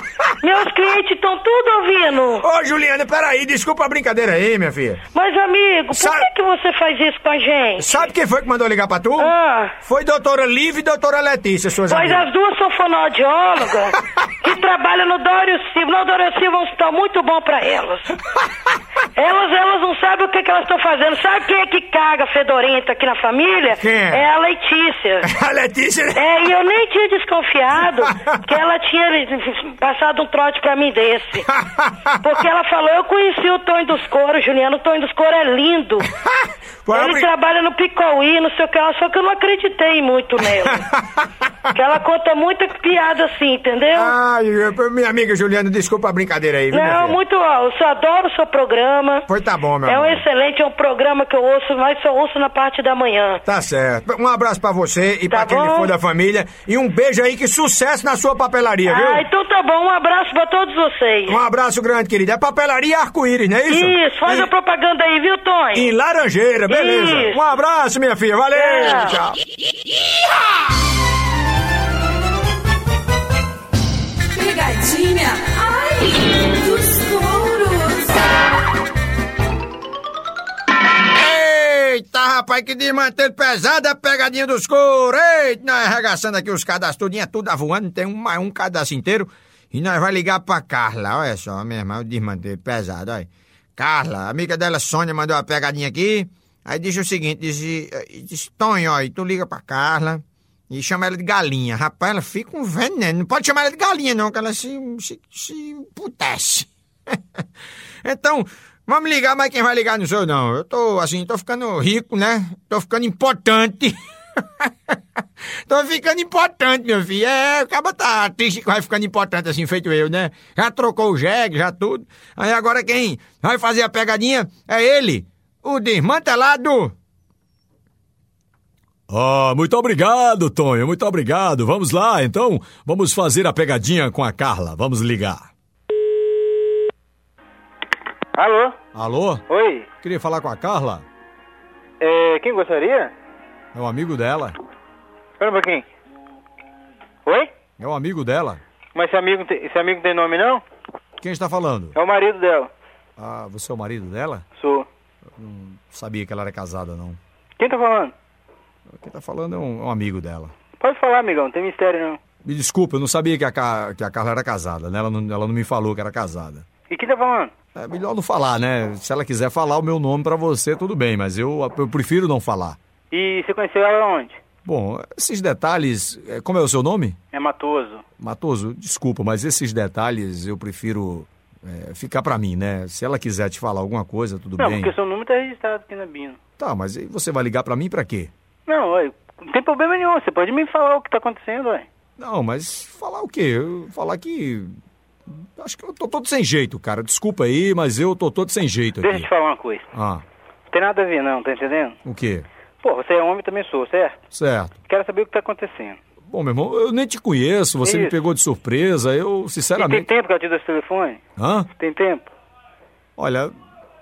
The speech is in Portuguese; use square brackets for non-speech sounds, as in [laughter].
Meus clientes estão tudo ouvindo. Ô, Juliana, peraí, desculpa a brincadeira aí, minha filha. Mas, amigo, por Sabe- que, que você faz isso com a gente? Sabe quem foi que mandou ligar pra tu? Ah. Foi doutora Liv e doutora Letícia, suas Mas amigas. as duas são fonoaudiólogas que trabalham no Dório Silva. No Dório Silva é um hospital muito bom pra elas. Elas, elas não sabem o que, que elas estão fazendo. Sabe quem é que caga fedorenta tá aqui na família? Quem é? a Letícia. [laughs] A Letícia? É, e eu nem tinha desconfiado que ela tinha passado um trote pra mim desse. Porque ela falou, eu conheci o Tonho dos Coros, Juliano. O Tonho dos Coros é [laughs] lindo. Ele trabalha no Picuí, não sei o que lá, só que eu não acreditei muito nela. que ela conta muita piada assim, entendeu? Ai, eu- minha amiga Juliana, desculpa a brincadeira aí, viu, minha Não, filha? muito, ó, eu só adoro o seu programa. Pois tá bom, meu É um amor. excelente, é um programa que eu ouço, mas só ouço na parte da manhã. Tá certo. Um abraço pra você e pra quem Tá bom? for da família. E um beijo aí, que sucesso na sua papelaria, viu? Ah, então tá bom, um abraço pra todos vocês. Um abraço grande, querida. É papelaria arco-íris, não é isso? Isso, faz a propaganda aí, viu, Tonho? Em Laranjeira, beleza. Isso. Um abraço, minha filha. Valeu. É. Tchau. Pegadinha, ai, dos touros. Eita, rapaz, que desmantelho pesado é a pegadinha dos couro. Eita, nós arregaçando aqui os cadastros, tudinho, é tudo voando, tem um, mais um cadastro inteiro. E nós vai ligar pra Carla, olha só, minha irmã, eu desmantei, pesado, olha. Carla, amiga dela Sônia mandou uma pegadinha aqui. Aí diz o seguinte, diz, eh, diz Tonho, ó, e tu liga pra Carla e chama ela de galinha. Rapaz, ela fica um veneno. Não pode chamar ela de galinha, não, que ela se, se, se putece. então, vamos ligar, mas quem vai ligar não sou eu, não. Eu tô, assim, tô ficando rico, né? Tô ficando importante. [laughs] Tô ficando importante, meu filho. É, o cara tá triste que vai ficando importante assim, feito eu, né? Já trocou o jegue, já tudo. Aí agora quem vai fazer a pegadinha é ele, o desmantelado. Ah, muito obrigado, Tonho, muito obrigado. Vamos lá, então, vamos fazer a pegadinha com a Carla. Vamos ligar. Alô? Alô? Oi? Queria falar com a Carla? É, quem gostaria? É um amigo dela. Espera um pouquinho. Oi? É um amigo dela. Mas esse amigo, tem- esse amigo não tem nome, não? Quem está falando? É o marido dela. Ah, você é o marido dela? Sou. Não sabia que ela era casada, não. Quem tá falando? Quem tá falando é um, é um amigo dela. Pode falar, amigão, não tem mistério, não. Me desculpa, eu não sabia que a, Ca- que a Carla era casada, né? Ela não, ela não me falou que era casada. E quem tá falando? É melhor não falar, né? Se ela quiser falar o meu nome pra você, tudo bem, mas eu, eu prefiro não falar. E você conheceu ela onde? Bom, esses detalhes. eh, Como é o seu nome? É Matoso. Matoso, desculpa, mas esses detalhes eu prefiro eh, ficar pra mim, né? Se ela quiser te falar alguma coisa, tudo não, bem. porque o seu número tá registrado aqui na Bino. Tá, mas aí você vai ligar pra mim pra quê? Não, olha, não tem problema nenhum. Você pode me falar o que tá acontecendo, ué. Não, mas falar o quê? Eu falar que. Acho que eu tô todo sem jeito, cara. Desculpa aí, mas eu tô todo sem jeito Deixa eu aqui. te falar uma coisa. Ah, Não tem nada a ver, não, tá entendendo? o quê? Pô, você é homem, também sou, certo? Certo. Quero saber o que tá acontecendo. Bom, meu irmão, eu nem te conheço, você me Isso. pegou de surpresa, eu, E tem [laughs] sinceramente. tempo que eu te dou esse telefone? Hã? Tem tempo? Olha.